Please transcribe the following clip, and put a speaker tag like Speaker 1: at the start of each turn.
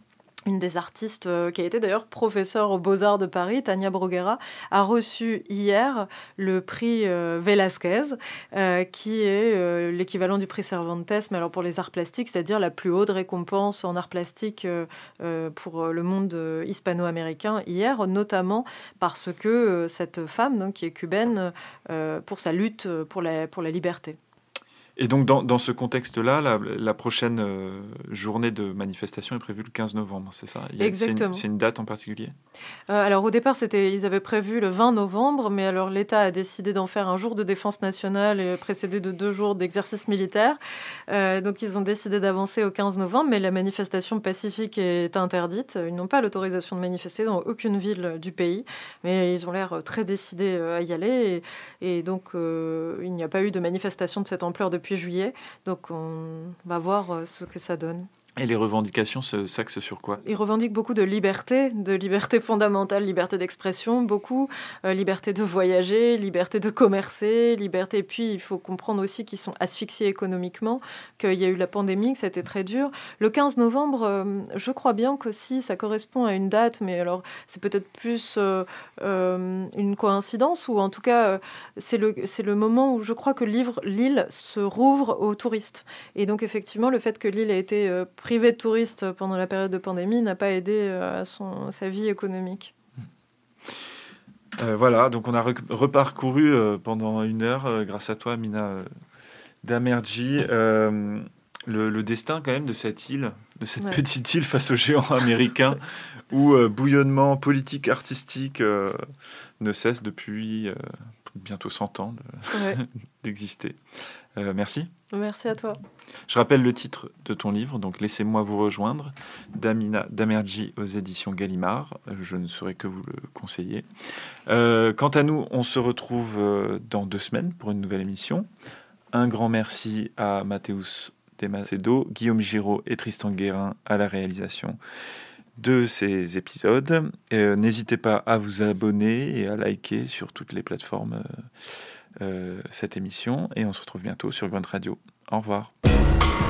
Speaker 1: une des artistes euh, qui a été d'ailleurs professeure aux Beaux-Arts de Paris, Tania Bruguera, a reçu hier le prix euh, Velasquez, euh, qui est l'équivalent du prix Cervantes, mais alors pour les arts plastiques, c'est-à-dire la plus haute récompense en arts plastiques pour le monde hispano-américain hier, notamment parce que cette femme, donc, qui est cubaine, pour sa lutte pour pour la liberté.
Speaker 2: Et donc, dans, ce contexte-là, la, prochaine euh, journée de manifestation est prévue le 15 novembre, c'est ça?
Speaker 1: Exactement.
Speaker 2: C'est une, date en particulier?
Speaker 1: Euh, Alors, au départ, ils avaient prévu le 20 novembre, mais alors l'État a décidé d'en faire un jour de défense nationale et précédé de deux jours d'exercice militaire. Euh, donc, ils ont décidé d'avancer au 15 novembre, mais la manifestation pacifique est interdite. Ils n'ont pas l'autorisation de manifester dans aucune ville du pays, mais ils ont l'air très décidés à y aller. Et, et donc, il n'y a pas eu de manifestation de cette ampleur depuis depuis juillet. Donc on va voir euh, ce que ça donne.
Speaker 2: Et les revendications s'axent sur quoi?
Speaker 1: Ils revendiquent beaucoup de liberté, de liberté fondamentale, liberté d'expression, beaucoup, euh, liberté de voyager, liberté de commercer, liberté. Et puis, il faut comprendre aussi qu'ils sont asphyxiés économiquement, qu'il y a eu la pandémie, que c'était très dur. Le 15 novembre, euh, je crois bien que si ça correspond à une date, mais alors c'est peut-être plus euh, une coïncidence, ou en tout cas, c'est le, le moment où je crois que l'île se rouvre aux touristes. Et donc, effectivement, le fait que l'île ait été privé de touristes pendant la période de pandémie n'a pas aidé euh, à son, sa vie économique.
Speaker 2: Euh, voilà, donc on a reparcouru euh, pendant une heure, grâce à toi, Mina Damerji, le, destin quand même de cette île, de cette petite île face aux géants américains, où bouillonnement politique, artistique ne cesse depuis bientôt 100 ans d'exister. Euh, merci.
Speaker 1: Merci à toi.
Speaker 2: Je rappelle le titre de ton livre, donc Laissez-moi vous rejoindre, d'Amina Damerji aux éditions Gallimard. Je ne saurais que vous le conseiller. Euh, quant à nous, on se retrouve euh, dans deux semaines pour une nouvelle émission. Un grand merci à Mathéus Demacedo, Guillaume Giraud et Tristan Guérin à la réalisation de ces épisodes. N'hésitez pas à vous abonner et à liker sur toutes les plateformes. Euh, cette émission et on se retrouve bientôt sur Grunt Radio. Au revoir.